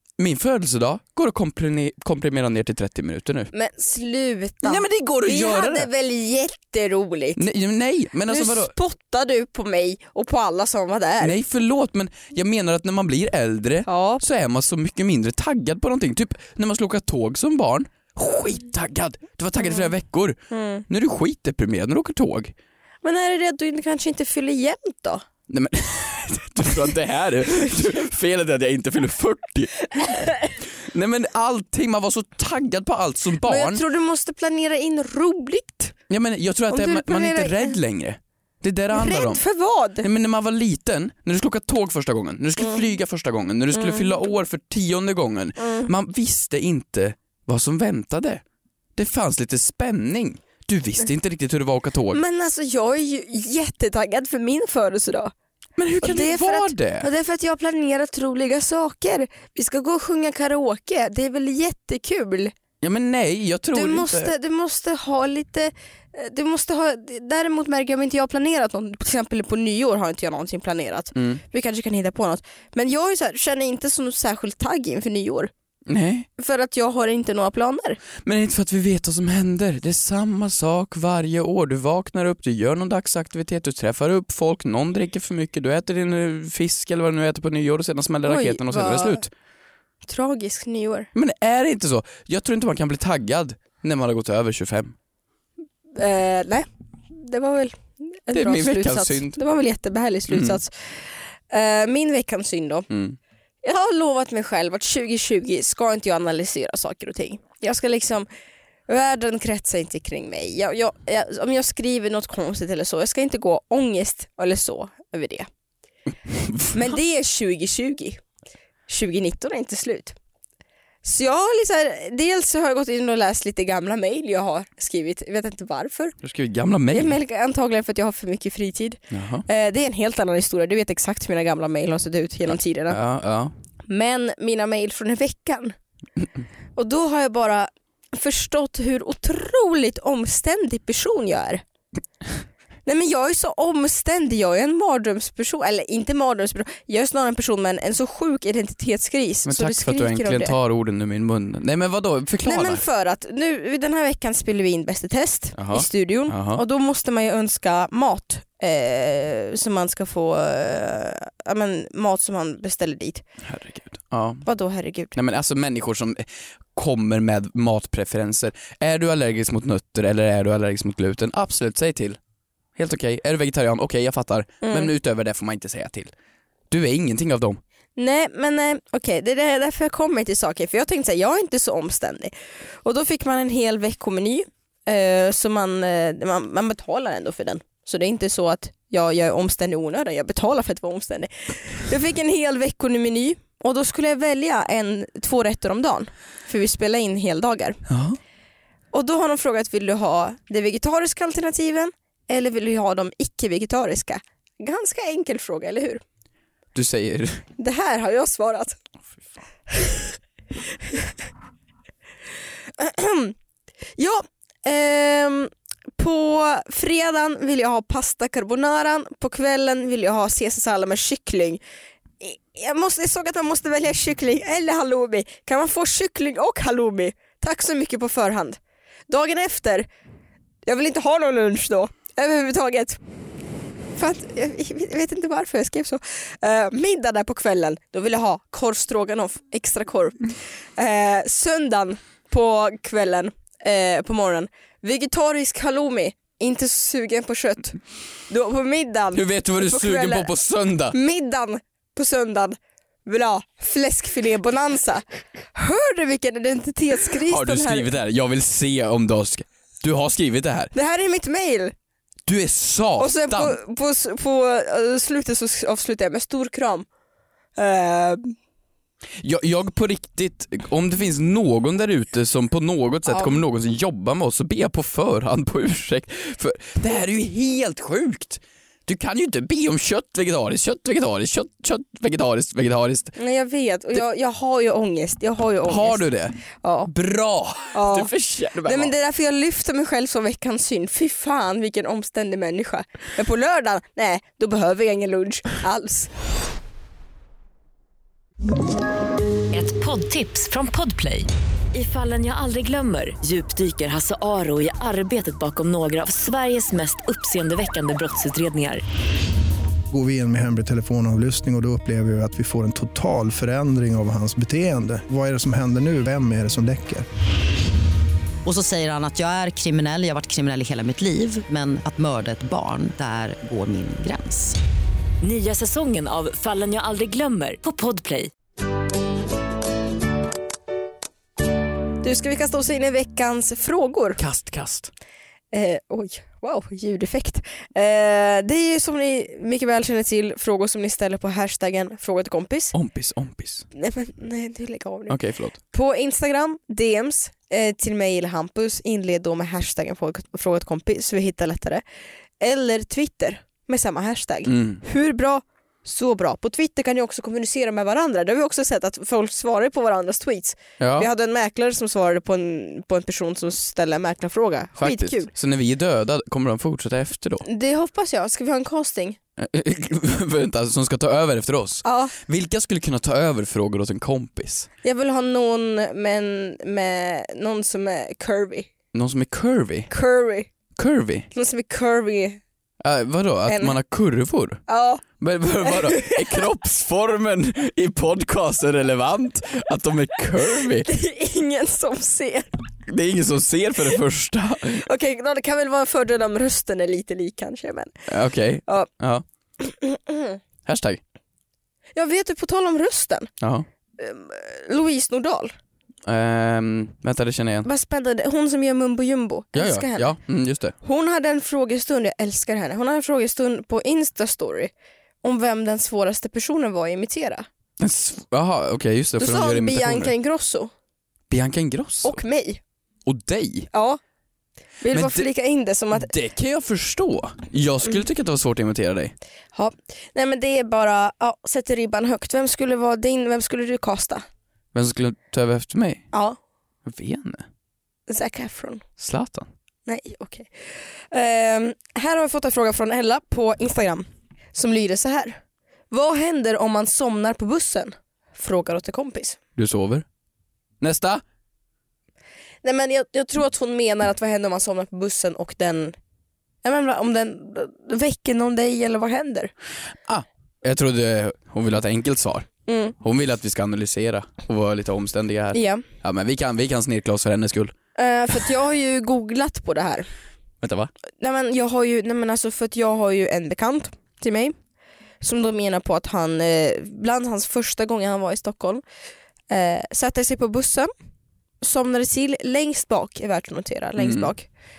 Min födelsedag går att komprime- komprimera ner till 30 minuter nu. Men sluta. Nej men det går att Vi göra hade det! väl jätteroligt. Nej, nej, men alltså nu vadå? spottar du på mig och på alla som var där. Nej förlåt men jag menar att när man blir äldre Ja. så är man så mycket mindre taggad på någonting. Typ när man skulle åka tåg som barn, skittaggad! Du var taggad i flera Mm. veckor. Nu är du skitdeprimerad när du åker tåg. Men är det det att du kanske inte fyller jämnt då? Nej men, du tror att det här är... du- Felet är att jag inte fyller 40. Nej men allting, man var så taggad på allt som Men barn. jag tror du måste planera in roligt. Ja, men jag tror att Om det, du man, man är inte planerar- rädd längre. Det är det det handlar om. Rädd för vad? Nej, Eh, men när man var liten, när du skulle åka tåg första gången, när du Mm. skulle flyga första gången, när du skulle fylla år för tionde gången. Mm. Man visste inte vad som väntade. Det fanns lite spänning. Du visste inte riktigt hur det var att åka tåg. Men, Men alltså jag är ju jättetaggad för min födelsedag. hur och kan det det, är för vara att- Och det? det är för att jag planerar troliga saker. Vi ska gå och sjunga karaoke, det är väl jättekul. Ja men nej, jag tror Du inte. måste, du måste ha lite, eh, du måste ha, däremot märker jag om inte jag har planerat något, till exempel på nyår har inte jag någonting planerat. Mm. Vi kanske kan hitta på något. Men jag är så här, känner inte som särskilt tagg inför nyår. Nej, För att jag har inte några planer. men det är inte för att vi vet vad som händer. Det är samma sak varje år. Du vaknar upp, du gör någon dagsaktivitet, du träffar upp folk, någon dricker för mycket, du äter din eh, fisk eller vad du nu äter på nyår och sedan smäller Oj, raketen och sen är det vad- slut. Tragisk nyår. Men är det inte så? Jag tror inte man kan bli taggad när man har gått över 25. Eh, nej, det var väl en Det är bra min veckans slutsats. synd. Det var väl jättebehärlig slutsats. Eh, min veckans synd då. Mm. Jag har lovat mig själv att 2020 ska inte jag analysera saker och ting. Jag ska liksom, världen kretsar inte kring mig. Jag, jag, jag, om jag skriver något konstigt eller så, jag ska inte gå och ha ångest eller så över det. Men det är 2020. 2019 är inte slut. Så jag har liksom, dels har jag gått in och läst lite gamla mejl jag har skrivit, jag vet inte varför. Du skriver gamla Det är mejl. väl antagligen för att jag har för mycket fritid. Jaha. Eh, det är en helt annan historia, du vet exakt hur mina gamla mejl har sett ut genom tiderna. Ja, ja. Men mina mejl från i veckan. Och då har jag bara förstått hur otroligt omständig person jag är. Nej men jag är så omständig, jag är en mardrömsperson, eller inte mardrömsperson, jag är snarare en person med en, en så sjuk identitetskris Men så tack det för att du skriker om äntligen det. tar orden ur min mun. Nej men vadå, förklara. Nej men för att nu den här veckan spelar vi in Bäst i test Jaha. i studion Jaha. och då måste man ju önska mat eh, som man ska få, eh, ja men mat som man beställer dit. Herregud. Ja. Vadå herregud? Nej men alltså människor som eh, kommer med matpreferenser. Är du allergisk mot nötter eller är du allergisk mot gluten? Absolut, säg till. Helt okej. Är du vegetarian? Okej, jag fattar. Mm. Men utöver det får man inte säga till. Du är ingenting av dem. Nej men eh, okej, det är därför jag kommer till saker. För jag tänkte säga, jag är inte så omständig. Och då fick man en hel veckomeny. Eh, så man, eh, man, man betalar ändå för den. Så det är inte så att jag, jag är omständig i onödan, jag betalar för att vara omständig. Jag fick en hel veckomeny och då skulle jag välja en, två rätter om dagen. För vi spelar in heldagar. Ja. Och då har de frågat, vill du ha de vegetariska alternativen eller vill du ha de icke-vegetariska? Ganska enkel fråga, eller hur? Du säger... Det här har jag svarat. ja, ehm, på fredagen vill jag ha pasta carbonara, på kvällen vill jag ha caesarsallad med kyckling. Jag, måste, jag såg att man måste välja kyckling eller halloumi. Kan man få kyckling och halloumi? Tack så mycket på förhand. Dagen efter, jag vill inte ha någon lunch då överhuvudtaget. För att, jag vet inte varför jag skrev så. Eh, middag där på kvällen, då vill jag ha korv stroganoff, extra korv. Eh, söndagen på kvällen, eh, på morgonen, vegetarisk halloumi, inte så sugen på kött. Då på Hur middagen, vet du vad du är På sugen på kvällen. på söndag? middagen på söndagen vill jag ha fläskfilé-bonanza. Hör du vilken identitetskris Har du den här... skrivit det här? Jag vill se om du har sk- Du har skrivit det här. Det här är mitt mail. Du är satan! Och sen på, på, på eh, slutet så avslutar jag med stor kram. Eh, jag, jag på riktigt, om det finns någon där ute som på något sätt Ja. kommer någonsin jobba med oss så ber jag på förhand på ursäkt. För det här är ju helt sjukt! Du kan ju inte be om kött vegetariskt, kött vegetariskt, kött, kött vegetariskt, vegetariskt. Nej jag vet och jag, jag har ju ångest. Jag har ju ångest. Har du det? Ja. Bra! Ja. Du förtjänar Nej, men det är därför jag lyfter mig själv som veckans synd. Fy fan vilken omständig människa. Men på lördagen, nej då behöver jag ingen lunch alls. Ett poddtips från Podplay. I fallen jag aldrig glömmer djupdyker Hasse Aro i arbetet bakom några av Sveriges mest uppseendeväckande brottsutredningar. går vi in med hemlig telefonavlyssning och, och då upplever vi att vi får en total förändring av hans beteende. Vad är det som händer nu? Vem är det som läcker? Och så säger han att jag är kriminell, jag har varit kriminell i hela mitt liv men att mörda ett barn, där går min gräns. Nya säsongen av Fallen jag aldrig glömmer på Podplay. Du ska vi kasta oss in i veckans frågor? Kast, kast. Eh, oj, wow, ljudeffekt. Eh, det är ju som ni mycket väl känner till frågor som ni ställer på hashtaggen fråga till kompis. Ompis, ompis. Nej men nej, du lägg av nu. Okej, förlåt. På Instagram, DMs eh, till mig eller Hampus, inled då med hashtaggen fråga- fråga till kompis så vi hittar lättare. Eller Twitter med samma hashtag. Mm. Hur bra? Så bra. På Twitter kan ni också kommunicera med varandra. Det har vi också sett att folk svarar på varandras tweets. Vi Ja, hade en mäklare som svarade på en, på en person som ställde en mäklarfråga. faktiskt. Skitkul. Så när vi är döda, kommer de fortsätta efter då? Det hoppas jag. Ska vi ha en casting? Eh, Vänta, som ska ta över efter oss? Ja. Vilka skulle kunna ta över frågor åt en kompis? Jag vill ha någon med, en- med någon som är curvy. Någon som är curvy? Curvy. Curvy? Någon som är curvy. Äh, vadå, att En- man har kurvor? Ja. Men vad- vadå, är kroppsformen i podcasten relevant? Att de är curvy? Det är ingen som ser. Det är ingen som ser för det första. Okej, nå, det kan väl vara en fördel om rösten är lite lik kanske. Men... Eh, Okej. Ja. Ja. Hashtag. Jag vet du, på tal om rösten. Ja. Louise Nordahl. Ehm, vänta, det känner jag igen. Vad spännande. Hon som gör Mumbo Jumbo. Ja, Älskar ja, henne. ja mm, just det. Hon hade en frågestund, jag älskar henne. Hon hade en frågestund på Instastory om vem den svåraste personen var att imitera. En sv- Jaha, okej, just det. Då för sa de gör hon imitationer. Bianca Ingrosso Bianca Ingrosso? Och, och mig. dig? Ja. Vill Men bara det- flika in det som att, Det kan jag förstå. Jag skulle tycka att det var svårt att imitera dig. ja. nej men det är bara, ja, sätter ribban högt. Vem skulle vara din, vem skulle du kasta? Vem som skulle ta över efter mig? Ja, Jag vet inte. Zac Efron. Zlatan? Nej, okej. Ehm, här har vi fått en fråga från Ella på Instagram som lyder så här. Vad händer om man somnar på bussen? Frågar åt en kompis. Du sover? Nästa! Nej men jag, jag tror att hon menar att vad händer om man somnar på bussen och den, jag menar, om den väcker någon dig eller vad händer? Jag trodde hon ville ha ett enkelt svar. Mm. Hon vill att vi ska analysera och vara lite omständiga här. Ja. Ja men vi kan, vi kan snirkla oss för hennes skull. Eh, för att jag har ju googlat på det här. Vänta va? Nej men jag har ju, nej men alltså för att jag har ju en bekant till mig som då menar på att han, eh, bland hans första gånger han var i Stockholm, eh, satte sig på bussen, somnade till längst bak, är värt att notera, längst Mm. bak.